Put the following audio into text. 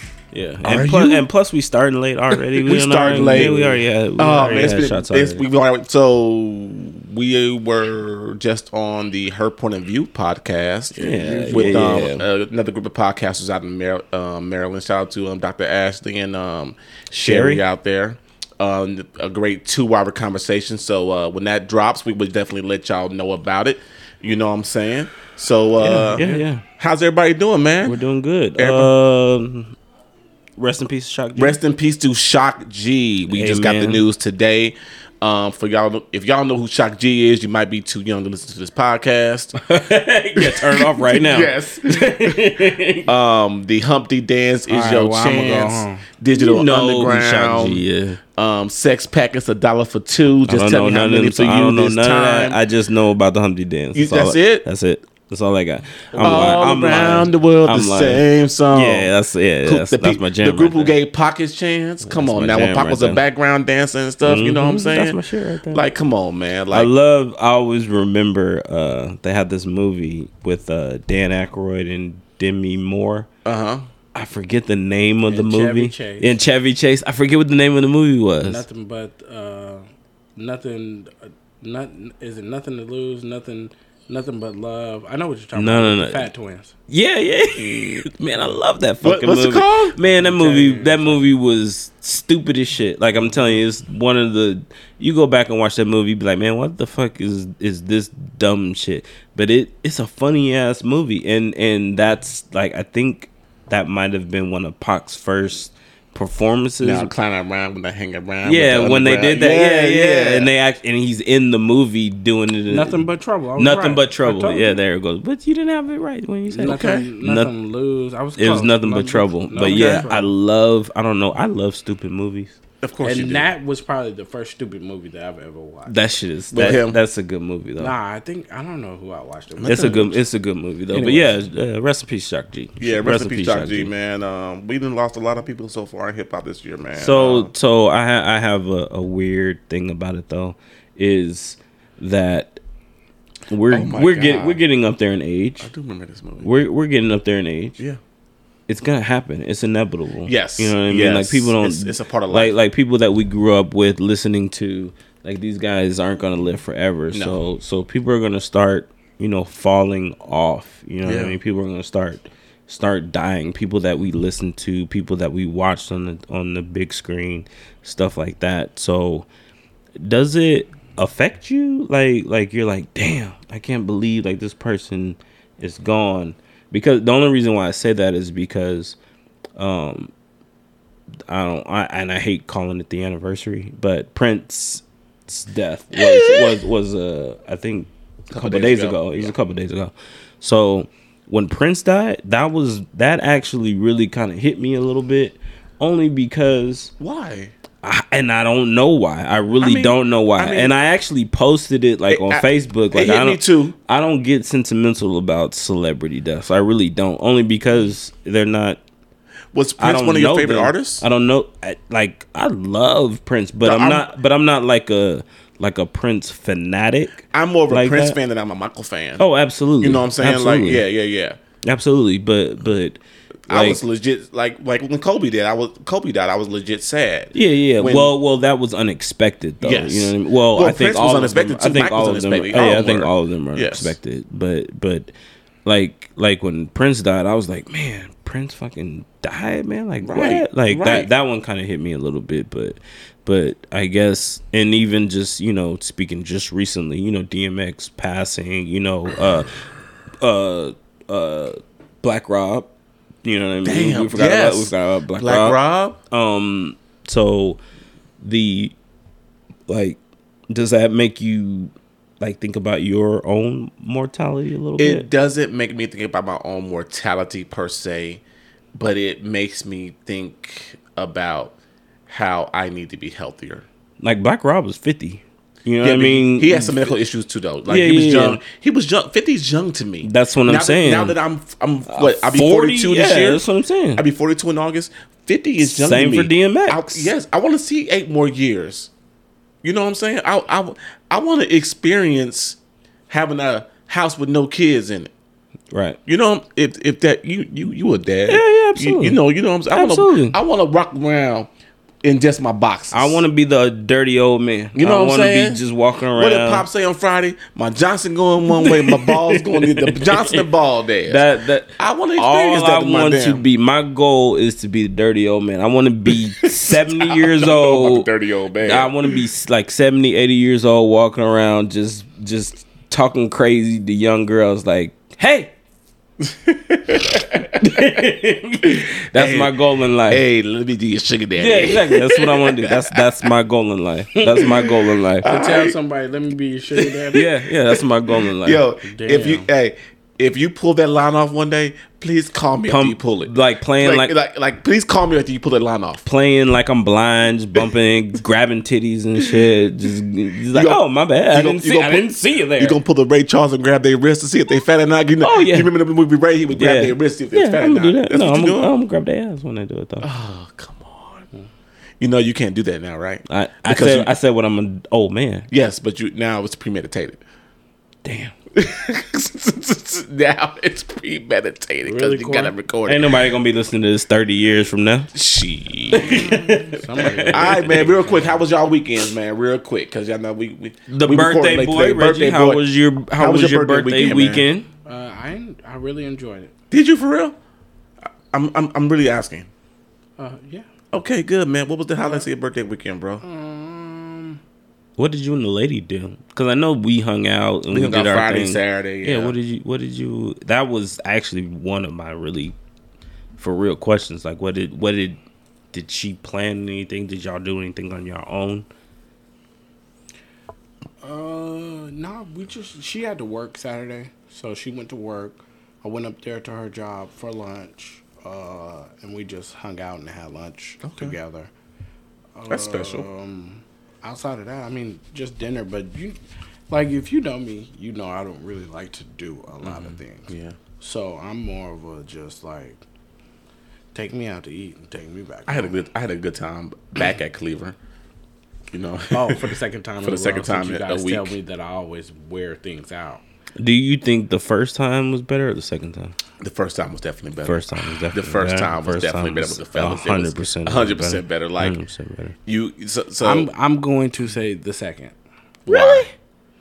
yeah, Are and plus, you? and plus we starting late already. We done starting already- late. Yeah, we already had. We Oh already man, it's had been, shots it's, already. we've already, so we were just on the Her Point of View podcast Yeah, with yeah, um, yeah. uh, another group of podcasters out in Mar- uh, Maryland. Shout out to um, Dr. Ashley and um, Sherry. Sherry. out there. Um, a great two-hour conversation. So uh, when that drops, we would definitely let y'all know about it. You know what I'm saying? So uh, yeah, yeah. how's everybody doing, man? We're doing good. Um, rest in peace, Shock. D. Rest in peace to Shock G. We just got the Amen. news today. Um, for y'all, if y'all know who Shock G is, you might be too young to listen to this podcast. yeah, turn it off right now. yes. um, the Humpty Dance is right, your well, I'ma go home. chance. Digital You know who Shock Underground. G, yeah. Um, sex packets a dollar for two. I Just don't tell know me how none of many them. for So I you don't know this none of that. time. I just know about the Humpty Dance. You- all that's I- it? That's it. That's all I got. I'm all lying. I'm around lying. the world, I'm the lying. same song. Yeah, that's yeah. That's, the, pe- that's my jam. the group right who there. gave Pockets chance. Come That's on my now, when jam Pac right was a there. background dancer and stuff, you know what I'm Mhm, saying? That's my shit right there. Like, come on, man. I Like, love. I always remember. Uh, they had this movie with uh, Dan Aykroyd and Demi Moore. uh huh. I forget the name of the And Chevy movie. Chase. And Chevy Chase. I forget what the name of the movie was. Nothing but uh, nothing. Uh, not is it nothing to lose? Nothing. Nothing but love. I know what you're talking No, about. no, no. Fat twins. Yeah, yeah. Man, I love that What- fucking what's it movie. called? Man, that Okay. movie that movie was stupid as shit. Like I'm telling you, it's one of the you go back and watch that movie, you be like, man, what the fuck is is this dumb shit? But it it's a funny ass movie. And and that's like I think that might have been one of Pac's first performances. Now clown around when I hang around. yeah, with the when they underground. did that, yeah, yeah, and they act, and he's in the movie doing it. in- Nothing but trouble. I was nothing right. but I trouble. told Yeah, you. there it goes. But you didn't have it right when you said it. Nothing, Okay. nothing Noth- to lose. I was. It was close. nothing but trouble. but yeah, but I love. I don't know. I love stupid movies. of course you and did. that was probably the first stupid movie that I've ever watched. That shit is. With That, him. That's a good movie though. nah, I think I don't know who I watched it. With. It's a good. It's a good movie though. Anyways. But yeah, uh, rest in peace, Shock G. yeah, rest in peace, Shock Doc G, man. Um, we done lost a lot of people so far in hip hop this year, man. So Um, so I ha- I have a, a weird thing about it though, is that we're Oh my we're getting God. we're getting up there in age. I do remember this movie. We're we're getting up there in age. yeah, It's gonna happen. It's inevitable. Yes. you know what I mean. Yes. Like people don't. It's- it's a part of life. Like like people that we grew up with listening to. Like these guys aren't gonna live forever. So so people are gonna start you know falling off. You know what Yeah. I mean. People are gonna start start dying. People that we listened to, people that we watched on the on the big screen, stuff like that. So does it affect you like like you're like damn i can't believe like this person is gone because the only reason why i say that is because um i don't I, and i hate calling it the anniversary but prince's death was was was uh i think a couple, days days, ago. ago, it was a couple days ago so when prince died that was that actually really kind of hit me a little bit only because why? I, and I don't know why. I I really mean- don't know why. I mean- and I actually posted it like It- on I- Facebook. it Like hit I me don't, too. I don't get sentimental about celebrity deaths. I really don't. Only because they're not. Was I Prince don't one of know your favorite them. artists? I don't know. I, like I love Prince, but No, I'm, I'm- not. But I'm not like a like a Prince fanatic. I'm more of a Like Prince that. fan than I'm a Michael fan. Oh, absolutely. you know what I'm saying? Absolutely. Like, yeah, yeah, yeah. yeah, absolutely. But but I like- was legit like like when Kobe did. I was Kobe died. I was legit sad. Yeah, yeah. When- well, well, that was unexpected, though. Yes. You know what I mean? Well, Well, I think Prince was all unexpected, of them. too. I think Mike was all of them. oh, unexpected. yeah, All I of them think were. all of them are Yes. unexpected. But, but, like, like when Prince died, I was like, man, Prince fucking died, man. Like, Right, what? Like right. that. That one kind of hit me a little bit, but, but I guess, and even just you know, speaking just recently, you know, DMX passing, you know, uh, uh, uh, Black Rob. You know what I mean? Damn, we forgot yes. about we forgot about Black, Black Rob. Rob. Um, so the like, does that make you like think about your own mortality a little It bit? doesn't make me think about my own mortality per se, but it makes me think about how I need to be healthier. Like Black Rob was fifty. You know what I but mean? he, he has some medical issues too, though. Like Yeah, he was yeah, young. yeah. He was young. 50's young to me. That's what Now I'm that- saying. now that I'm, I'm what? I'll be 42 this yeah, year. That's what I'm saying. I'll be 42 in August. 50 is young. Same to me. for DMX. I- yes, I want to see eight more years. You know what I'm saying? I I, I want to experience having a house with no kids in it. right. You know, if if that you you you a dad, yeah, You- You, absolutely. know, you know what I'm saying. I Absolutely. want to I want to rock around in just my boxes. I want to be the dirty old man. You know I what I'm wanna saying? Be just walking around. What did Pop say on Friday? My Johnson going one way, my ball's going the the Johnson and ball dance. that that I want to experience all that. I to my want to damn- be. My goal is to be the dirty old man. I want to be seventy years I don't know about old. the dirty old man. I want to be s- like 70, 80 years old, walking around just just talking crazy to young girls. Like, hey, that's my goal in life. hey, let me do your sugar daddy. Yeah, exactly. That's what I want to do. That's that's my goal in life. That's my goal in life. Tell somebody, let me be your sugar daddy. Yeah, yeah, that's my goal in life. Yo, if Damn. you hey, if you pull that line off one day, please call me after Pump- you pull it. like playing like, like, like, like, please call me after you pull that line off. playing like I'm blind, just bumping, grabbing titties and shit. Just, just like, gonna- oh my bad, I you gonna- didn't you see, gonna I put- didn't see you there. You gonna pull the Ray Charles and grab their wrist to see if they fat or not? You know, Oh, yeah. You remember the movie Ray? He would grab yeah, their wrist see if they yeah, fat I'm or gonna do not. that. That's No, what I'm, you gonna- doing? I'm gonna grab their ass when I do it though. oh, come on. You know you can't do that now, right? I, I Because said you- I said what I'm an old man. yes, but you now it's premeditated. Damn. now it's premeditated because Really, you gotta Corey? record Ain't it. nobody gonna be listening to this 30 years from now. Shit. Somebody. All right, man. Real quick, how was y'all weekends, man? Real quick, because y'all know we, we The we recording birthday late boy, today. Reggie. Birthday how boy. was your how, was, your birthday, weekend? Uh, I en- I really enjoyed it. Did you for real? I- I'm I'm I'm really asking. Uh, yeah. Okay, good man. What was the highlights of your birthday weekend, Mm. bro? Um, What did you and the lady do? Because I know we hung out and we, hung out did our Friday, thing. Saturday, Yeah. yeah. What did you What did you? That was actually one of my really for real questions. Like, what did what did did she plan anything? Did y'all do anything on your own? uh, nah, we just she had to work Saturday, so she went to work. I went up there to her job for lunch, uh, and we just hung out and had lunch together. That's special. Um, outside of that, I mean, just dinner. But you, like, if you know me, you know I don't really like to do a lot of things. Mm-hmm. Yeah. So I'm more of a just like, take me out to eat and take me back. I had a home. good I had a good time back at Cleaver. You know. Oh, for the second time. For in the second row, time since you in a guys tell week. me that I always wear things out. Do you think the first time was better or the second time? the first time was definitely better. First time was definitely the first better. time was First definitely better was with the fellas. It was 100% 100% better, like- 100% better. You so, so I'm I'm going to say the second. really?